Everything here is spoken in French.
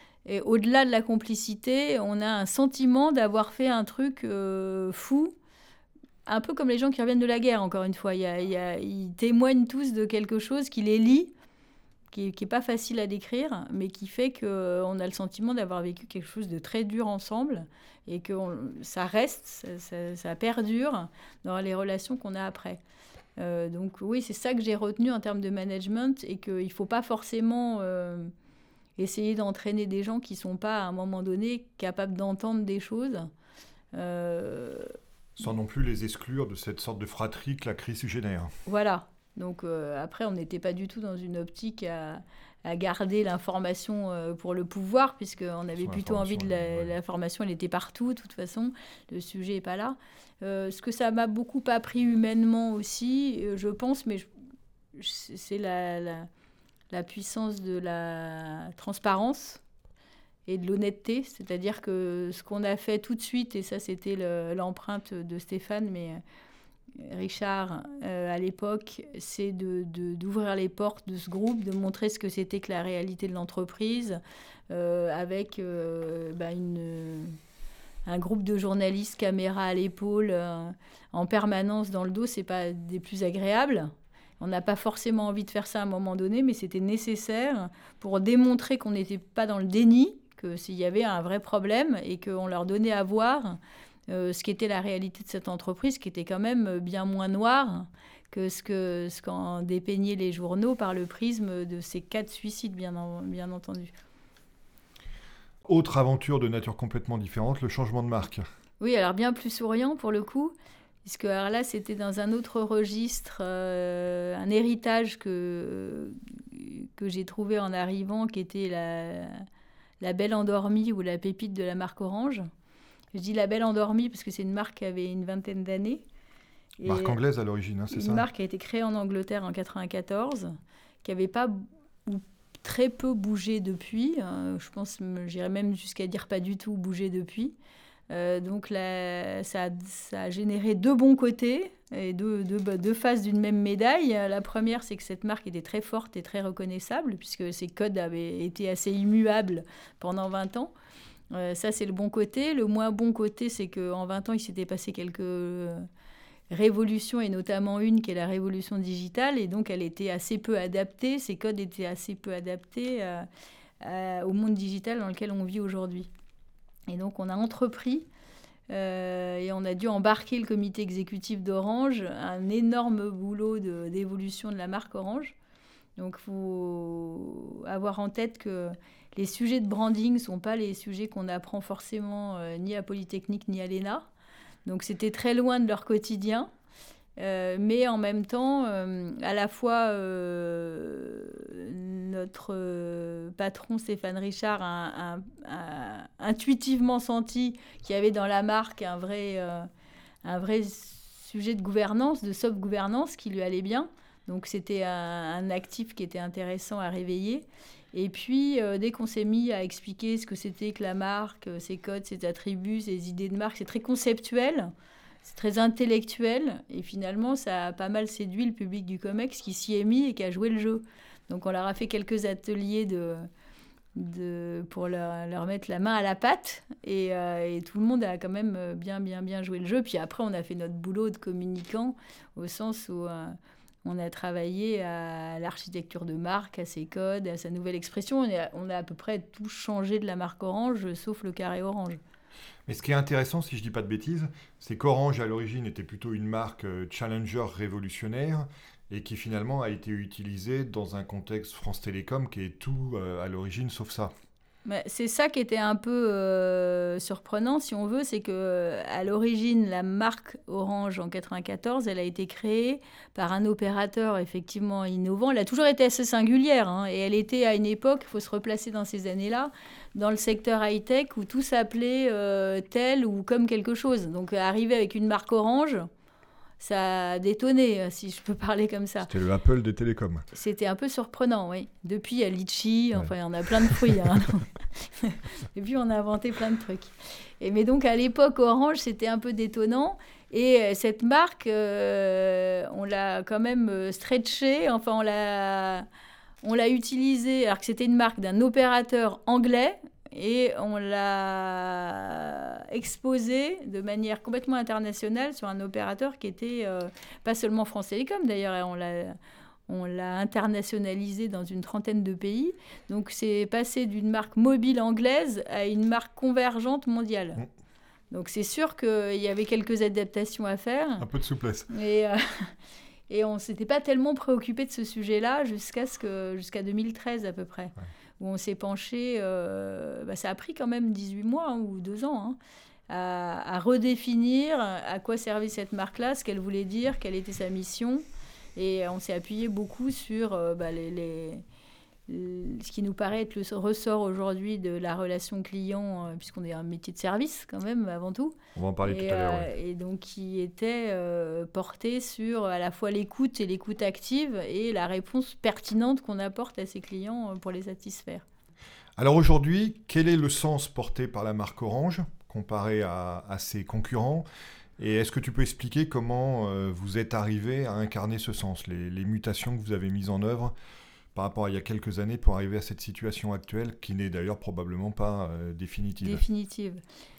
Et au-delà de la complicité, on a un sentiment d'avoir fait un truc euh, fou, un peu comme les gens qui reviennent de la guerre, encore une fois. Il y a, ils témoignent tous de quelque chose qui les lie qui n'est pas facile à décrire, mais qui fait qu'on euh, a le sentiment d'avoir vécu quelque chose de très dur ensemble et que ça reste, ça, perdure dans les relations qu'on a après. Euh, donc oui, c'est ça que j'ai retenu en termes de management et qu'il ne faut pas forcément euh, essayer d'entraîner des gens qui ne sont pas à un moment donné capables d'entendre des choses. Sans non plus les exclure de cette sorte de fratrie que la crise génère. Voilà, Donc après, on n'était pas du tout dans une optique à, garder l'information pour le pouvoir, puisqu'on avait plutôt envie de l'information, elle était partout, de toute façon, le sujet n'est pas là. ce que ça m'a beaucoup appris humainement aussi, je pense, mais c'est la, la, puissance de la transparence et de l'honnêteté. C'est-à-dire que ce qu'on a fait tout de suite, et ça c'était l'empreinte de Stéphane, mais euh, Richard euh, à l'époque, c'est d'ouvrir de, les portes de ce groupe, de montrer ce que c'était que la réalité de l'entreprise, euh, avec bah, une, un groupe de journalistes, caméra à l'épaule, en permanence dans le dos, c'est pas des plus agréables. On n'a pas forcément envie de faire ça à un moment donné, mais c'était nécessaire pour démontrer qu'on n'était pas dans le déni, que s'il y avait un vrai problème et qu'on leur donnait à voir euh, ce qu'était la réalité de cette entreprise, qui était quand même bien moins noire que ce que ce qu'en dépeignaient les journaux par le prisme de ces quatre suicides, bien, bien entendu. Autre aventure de nature complètement différente, le changement de marque. Oui, alors bien plus souriant pour le coup, puisque là, c'était dans un autre registre, euh, un héritage que, que j'ai trouvé en arrivant, qui était la, la Belle Endormie ou la pépite de la marque Orange. Je dis La Belle Endormie parce que c'est une marque qui avait une vingtaine d'années. Marque anglaise à l'origine, hein, c'est ça Une marque qui a été créée en Angleterre en 94, qui n'avait pas ou très peu bougé depuis. Hein. je pense, j'irais même jusqu'à dire pas du tout bougé depuis. Euh, donc ça, a généré deux bons côtés et deux, deux, faces d'une même médaille. La première, c'est que cette marque était très forte et très reconnaissable, puisque ses codes avaient été assez immuables pendant 20 ans. Euh, ça, c'est le bon côté. Le moins bon côté, c'est qu'en 20 ans, il s'était passé quelques révolutions, et notamment une qui est la révolution digitale, et donc elle était assez peu adaptée, ces codes étaient assez peu adaptés euh, au monde digital dans lequel on vit aujourd'hui. Et donc on a entrepris euh, et on a dû embarquer le comité exécutif d'Orange, un énorme boulot d'évolution de, la marque Orange. Donc faut avoir en tête que les sujets de branding ne sont pas les sujets qu'on apprend forcément euh, ni à Polytechnique ni à l'ENA. Donc c'était très loin de leur quotidien. Euh, mais en même temps, euh, à la fois notre patron Stéphane Richard a, intuitivement senti qu'il y avait dans la marque un vrai, un vrai sujet de gouvernance, de soft gouvernance qui lui allait bien. Donc c'était un, actif qui était intéressant à réveiller. Et puis, dès qu'on s'est mis à expliquer ce que c'était que la marque, ses codes, ses attributs, ses idées de marque, c'est très conceptuel. C'est très intellectuel et finalement, ça a pas mal séduit le public du COMEX qui s'y est mis et qui a joué le jeu. Donc, on leur a fait quelques ateliers de, de, pour leur, leur, mettre la main à la pâte et, euh, tout le monde a quand même bien, bien, bien joué le jeu. Puis après, on a fait notre boulot de communicant au sens où euh, on a travaillé à l'architecture de marque, à ses codes, à sa nouvelle expression. On a, on a à peu près tout changé de la marque Orange, sauf le carré orange. Mais ce qui est intéressant, si je ne dis pas de bêtises, c'est qu'Orange, à l'origine, était plutôt une marque euh, challenger révolutionnaire et qui finalement a été utilisée dans un contexte France Télécom qui est tout euh, à l'origine sauf ça. C'est ça qui était un peu euh, surprenant, si on veut, c'est que à l'origine, la marque Orange en 94, elle a été créée par un opérateur effectivement innovant. Elle a toujours été assez singulière, hein, et elle était à une époque, il faut se replacer dans ces années-là, dans le secteur high-tech où tout s'appelait euh, tel ou comme quelque chose. Donc arriver avec une marque Orange, ça a détonné, euh, si je peux parler comme ça. C'était le Apple des télécoms. C'était un peu surprenant, oui. Depuis, il y a Litchi, enfin, il y en a plein de fruits. Hein, Depuis, on a inventé plein de trucs. Et, mais donc, à l'époque, Orange, c'était un peu détonnant. Et euh, cette marque, euh, on l'a quand même stretchée, enfin, on l'a, on l'a utilisée, alors que c'était une marque d'un opérateur anglais, et on l'a exposé de manière complètement internationale sur un opérateur qui était euh, pas seulement France Télécom d'ailleurs, on l'a on l'a internationalisé dans une trentaine de pays. Donc c'est passé d'une marque mobile anglaise à une marque convergente mondiale. Mmh. Donc c'est sûr qu'il y avait quelques adaptations à faire. Un peu de souplesse. Et, euh, et on ne s'était pas tellement préoccupé de ce sujet-là jusqu'à jusqu'à 2013 à peu près où on s'est penché, euh, bah, ça a pris quand même 18 mois hein, ou 2 ans, hein, à, redéfinir à quoi servait cette marque-là, ce qu'elle voulait dire, quelle était sa mission. Et on s'est appuyé beaucoup sur bah, les ce qui nous paraît être le ressort aujourd'hui de la relation client, euh, puisqu'on est un métier de service quand même avant tout. On va en parler tout à l'heure. Euh, et donc qui était euh, porté sur à la fois l'écoute et l'écoute active et la réponse pertinente qu'on apporte à ses clients pour les satisfaire. Alors aujourd'hui, quel est le sens porté par la marque Orange comparé à, ses concurrents? Et est-ce que tu peux expliquer comment vous êtes arrivé à incarner ce sens, les, les mutations que vous avez mises en œuvre par rapport à il y a quelques années pour arriver à cette situation actuelle qui n'est d'ailleurs probablement pas euh, définitive. Définitive.